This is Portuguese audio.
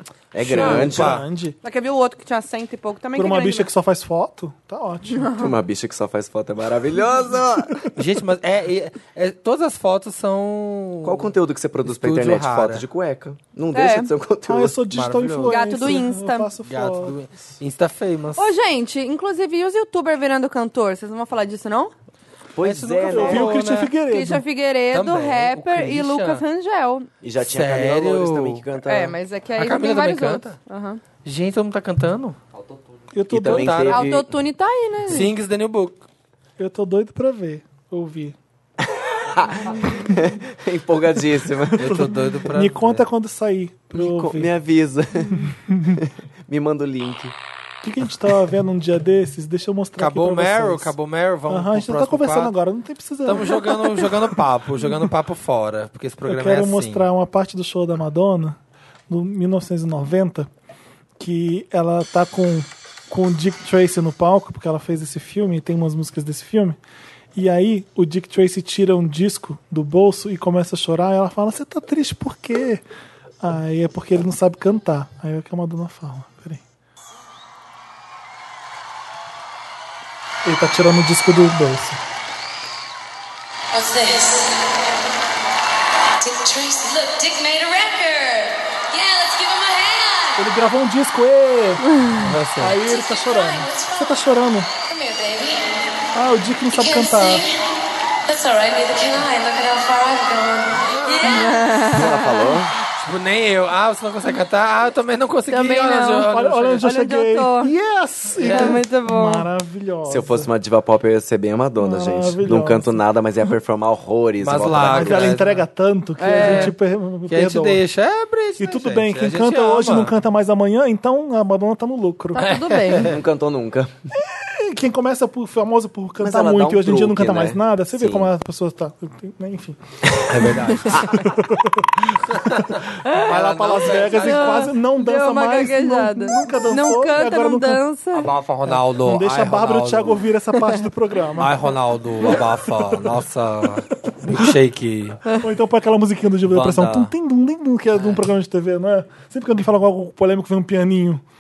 É grande. Grande. Daqui viu o outro que tinha 100 e pouco também. Por que é uma grande, bicha né? que só faz foto, tá ótimo. Uma bicha que só faz foto é maravilhosa. Gente, mas é, é- é- todas as fotos são. Qual o conteúdo que você produz pra Estúdio internet? Rara. Foto de cueca. Não É. deixa de ser um Ah, conteúdo. eu sou digital Maravilhoso. influencer. Gato do Insta. Eu faço Gato foto. do Insta Famous. Ô, gente, inclusive, e os youtubers virando cantor? Vocês não vão falar disso, não? Pois Isso é, nunca Eu vi né? o Christian Né? Figueiredo. Christian Figueiredo, Também, o rapper e Christian. Lucas Rangel. E já tinha a Camila Sério? Loures também que canta. É, mas é que aí A já tem Camila vários também outros. Aham. Gente, todo mundo tá cantando? Eu tô, E também doido, Doitada. teve... Autotune tá aí, né, gente? Sings the New Book. eu tô doido pra ver, ouvir. Empolgadíssima. Eu tô doido pra. Me ver. conta quando sair. Pra eu Co- ouvir. Me avisa. Me manda o link. O que, que a gente tava vendo um dia desses? Deixa eu mostrar Acabou o aqui é pra Meryl, vocês. acabou o Meryl, vamos Aham, a gente pro não tá próximo conversando quadro. agora, não tem precisando. Estamos jogando, jogando papo, jogando papo fora, porque esse Eu programa é quero assim. mostrar uma parte do show da Madonna, no 1990, que ela tá com, com o Dick Tracy no palco, porque ela fez esse filme, tem umas músicas desse filme. E aí o Dick Tracy tira um disco do bolso e começa a chorar, e ela fala, você tá triste por quê? Aí é porque ele não sabe cantar. Aí é o que a Madonna fala. Peraí. Ele tá tirando o disco do bolso. What's this? Dick Tracy. Look, Dick made a record. Yeah, let's give him a hand. Ele gravou um disco, ê! Olha só. Aí ele tá chorando. Você tá chorando? Come here, baby. Ah, o Dick não You sabe can't cantar. sing? That's all right, neither can I. Look at how far I've gone. Yeah. Ela falou? Tipo, nem eu. Ah, você não consegue cantar? Ah, eu também não consegui. Também olha, não. onde eu- Olha, olha onde eu Olha onde eu cheguei. tô. Yes! E É muito bom. Maravilhosa. Se eu fosse uma diva pop, eu ia ser bem a Madonna, gente. Maravilhosa. Não canto nada, mas ia performar horrores. Mas volta lá, pra Mas ela né? entrega tanto que a É, gente per... Que a gente perdoa. deixa. É, Britney, E tudo gente, bem, a quem gente canta ama. hoje não canta mais amanhã, então a Madonna tá no lucro. Tá tudo bem. Não cantou nunca. E Quem começa por, famosa por cantar ela dá muito e um hoje em dia não truque, canta mais né? nada, você vê Sim. como a pessoa tá. Enfim. É verdade. Vai lá pra não Las Vegas e dança. assim, quase não Deu dança uma mais. gaguejada. nu- Nunca dançou. Não e canta, agora não canta. dança. Abafa, Ronaldo. Não deixa Ai, a Bárbara e o Ronaldo. Thiago ouvir essa parte do programa. Ai, Ronaldo, abafa. Nossa, milkshake. Ou então põe aquela musiquinha do Diva da Banda. Depressão. Tum, tim, dum, tim, dum, que é de um programa de TV, não é? Sempre que alguém fala algo polêmico, vem um pianinho.